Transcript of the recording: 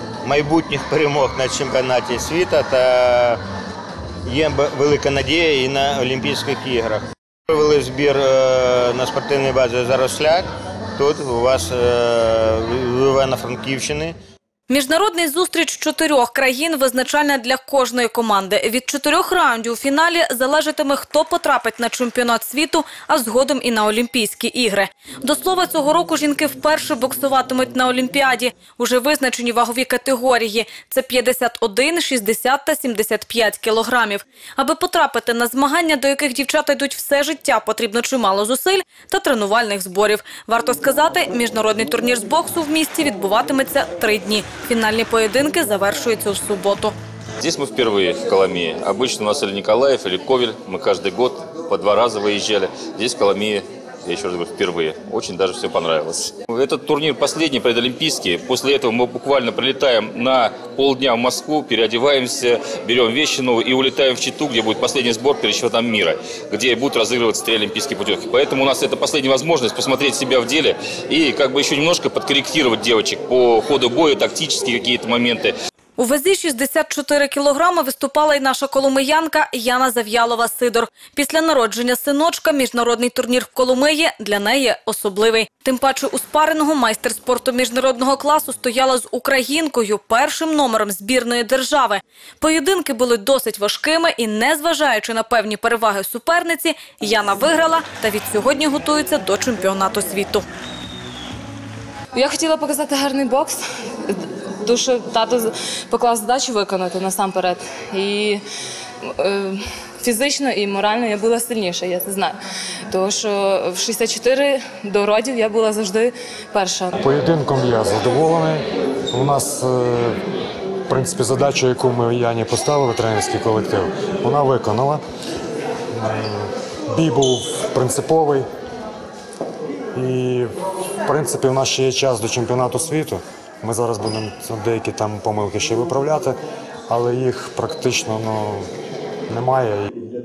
майбутніх перемог на чемпіонаті світу та є велика надія і на Олімпійських іграх. Провели збір на спортивній базі Заросляк. Тут у вас в Івано-Франківщині. Міжнародний зустріч чотирьох країн визначальна для кожної команди. Від чотирьох раундів у фіналі залежатиме, хто потрапить на чемпіонат світу, а згодом і на Олімпійські ігри. До слова, цього року жінки вперше боксуватимуть на Олімпіаді. Уже визначені вагові категорії – це 51, 60 та 75 кілограмів. Аби потрапити на змагання, до яких дівчата йдуть все життя, потрібно чимало зусиль та тренувальних зборів. Варто сказати, міжнародний турнір з боксу в місті відбуватиметься три дні. Фінальні поєдинки завершуються в суботу. Здесь мы впервые в Коломии. Обычно у нас или Николаев, или Ковель. Мы каждый год по два раза выезжали. Здесь в Коломии я еще раз говорю, впервые. Очень даже все понравилось. Этот турнир последний, предолимпийский. После этого мы буквально прилетаем на полдня в Москву, переодеваемся, берем вещи новые и улетаем в Читу, где будет последний сбор перед чемпионатом мира, где будут разыгрываться три олимпийские путевки. Поэтому у нас это последняя возможность посмотреть себя в деле и как бы еще немножко подкорректировать девочек по ходу боя, тактические какие-то моменты. У вазі 64 кілограми виступала й наша коломиянка Яна Зав'ялова-Сидор. Після народження синочка міжнародний турнір в Коломиї для неї особливий. Тим паче у спарингу майстер спорту міжнародного класу стояла з українкою, першим номером збірної держави. Поєдинки були досить важкими і, незважаючи на певні переваги суперниці, Яна виграла та від сьогодні готується до чемпіонату світу. Я хотіла показати гарний бокс. Що тато поклав задачу виконати насамперед. І е, фізично і морально я була сильніша, я це знаю. Тому що в 64 до родів я була завжди перша. Поєдинком я задоволений. У нас, е, в принципі, задачу, яку ми Яні поставили, тренерський колектив, вона виконала. Бій був принциповий. І, в принципі, у нас ще є час до чемпіонату світу. Ми зараз будемо деякі там помилки ще виправляти, але їх практично ну, немає.